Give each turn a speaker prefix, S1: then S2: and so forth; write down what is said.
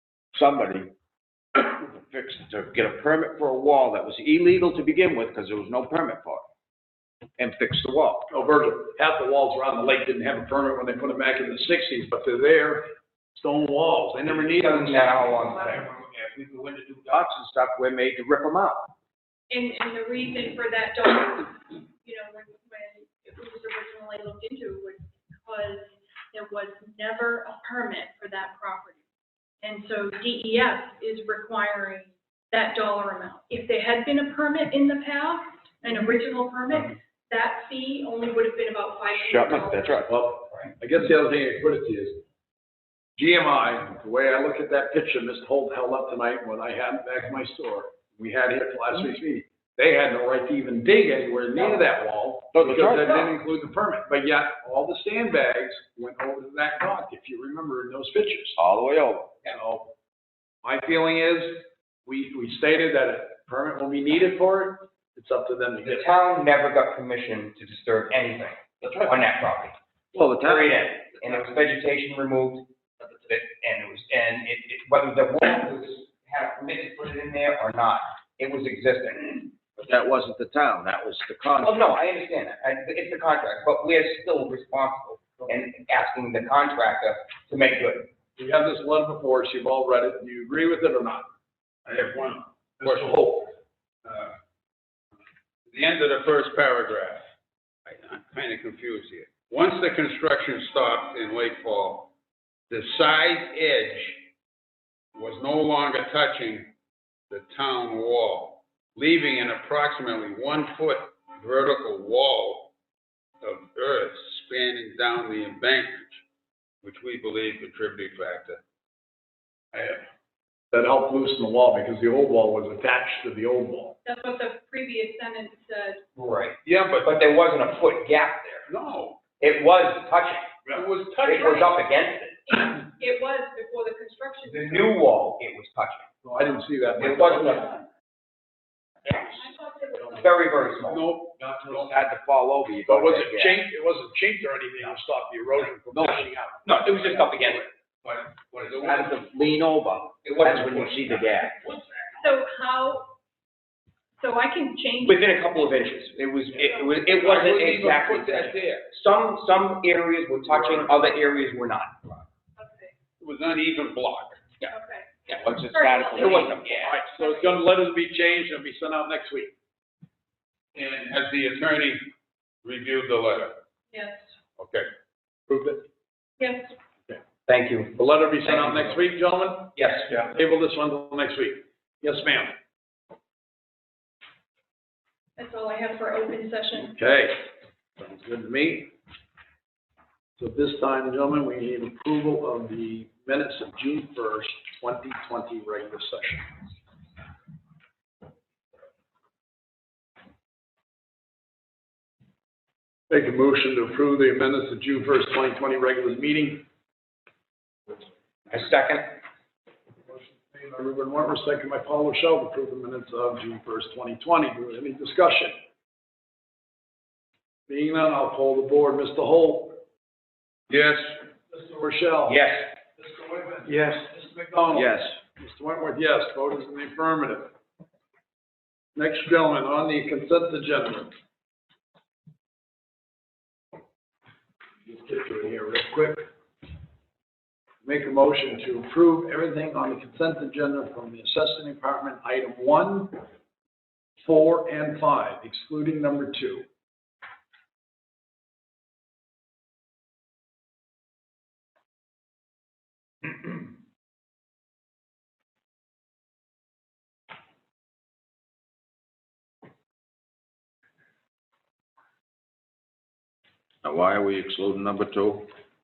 S1: somebody to fix, to get a permit for a wall that was illegal to begin with, because there was no permit for it, and fix the wall.
S2: Oh, Virgil, half the walls around the lake didn't have a permit when they put them back in the sixties, but they're there, stone walls, they never needed them.
S1: Now, on, if we go in to do dots and stuff, we're made to rip them out.
S3: And, and the reason for that dog, you know, when, when it was originally looked into was because there was never a permit for that property. And so DES is requiring that dollar amount. If there had been a permit in the past, an original permit, that fee only would have been about five hundred
S1: Shut up,
S3: dollars.
S1: that's right.
S2: Well, I guess the other thing I put it to is, GMI, the way I look at that picture Mr. Holt held up tonight when I had it back in my store, we had it at last week's meeting, they had no right to even dig anywhere near that wall.
S1: No, that's
S2: Because
S1: right.
S2: that didn't include the permit, but yet all the sandbags went over to that dock, if you remember in those pictures.
S1: All the way over.
S2: So, my feeling is, we, we stated that a permit will be needed for it, it's up to them to get
S4: The
S2: it.
S4: town never got permission to disturb anything on that property,
S1: Well, the town,
S4: period end. And there was vegetation removed, that- and it was, and it, it, whether the wall was, had a permit to put it in there or not, it was existing.
S1: but that wasn't the town, that was the
S4: Oh,
S1: contract.
S4: no, I understand that, I- it's the contract, but we're still responsible and asking the contractor to make good.
S2: We have this letter before us, you've all read it, do you agree with it or not?
S5: I have one.
S2: Question.
S5: Mr. Holt, uh, the end of the first paragraph, I- I'm kind of confused here. Once the construction stopped in Lake Fall, the side edge was no longer touching the town wall, leaving an approximately one-foot vertical wall of earth spanning down the embankment, which we believe contributed factor.
S2: I- That helped loosen the wall, because the old wall was attached to the old wall.
S3: That's what the previous sentence said.
S4: Right.
S5: Yeah,
S4: But there wasn't a foot gap there,
S5: No,
S4: it was touching,
S5: it was
S4: it
S5: touching.
S4: was up against it,
S3: And It was before the construction.
S4: the new wall, it was touching,
S2: No, I didn't see that.
S4: it wasn't a.
S3: I thought there was some-
S4: Very, very small.
S2: Nope.
S1: Had to fall over. you
S2: But
S1: got
S2: was
S1: that
S2: it
S1: gap.
S2: chinked, it wasn't chinked or anything to stop the erosion from
S1: No.
S2: pushing out?
S4: No, it was just up against it.
S5: But, but it
S1: Had
S5: was,
S1: to lean over,
S4: It
S1: that's
S4: wasn't
S1: when you see the gap.
S3: So how, so I can change.
S4: within a couple of inches. It was, it was, it wasn't exactly.
S5: Put that there,
S4: Some, some areas were touching, other areas were not.
S3: Okay,
S5: it was uneven block.
S3: okay.
S1: Once it started to
S3: It
S1: lean.
S3: wasn't.
S2: All right, so it's gonna, letters be changed, and be sent out next week.
S5: And has the attorney reviewed the letter?
S3: Yes,
S5: Okay.
S2: Prove it.
S3: yes.
S4: Thank you.
S2: The letter will be sent out next week, gentlemen?
S4: Yes.
S2: Table this one till next week. Yes, ma'am.
S3: That's all I have for open session.
S2: Okay, sounds good to me. So at this time, gentlemen, we need approval of the minutes of June first, twenty twenty regular session. Make a motion to approve the amendments of June first, twenty twenty regular meeting.
S4: A second?
S2: Made by Ruben Warmer, second by Paul Rochelle, approve the minutes of June first, twenty twenty. Do we have any discussion? Being none, I'll poll the board. Mr. Holt?
S5: Yes,
S2: Mr. Rochelle?
S4: Yes.
S2: Mr. Whitman? Yes. Mr. McDonald?
S1: Yes,
S2: Mr. Wentworth, yes. Vote is in the affirmative. Next, gentlemen, on the consent agenda. Just get through here real quick. Make a motion to approve everything on the consent agenda from the assessment department, item one, four, and five, excluding number two.
S1: now why are we excluding number two?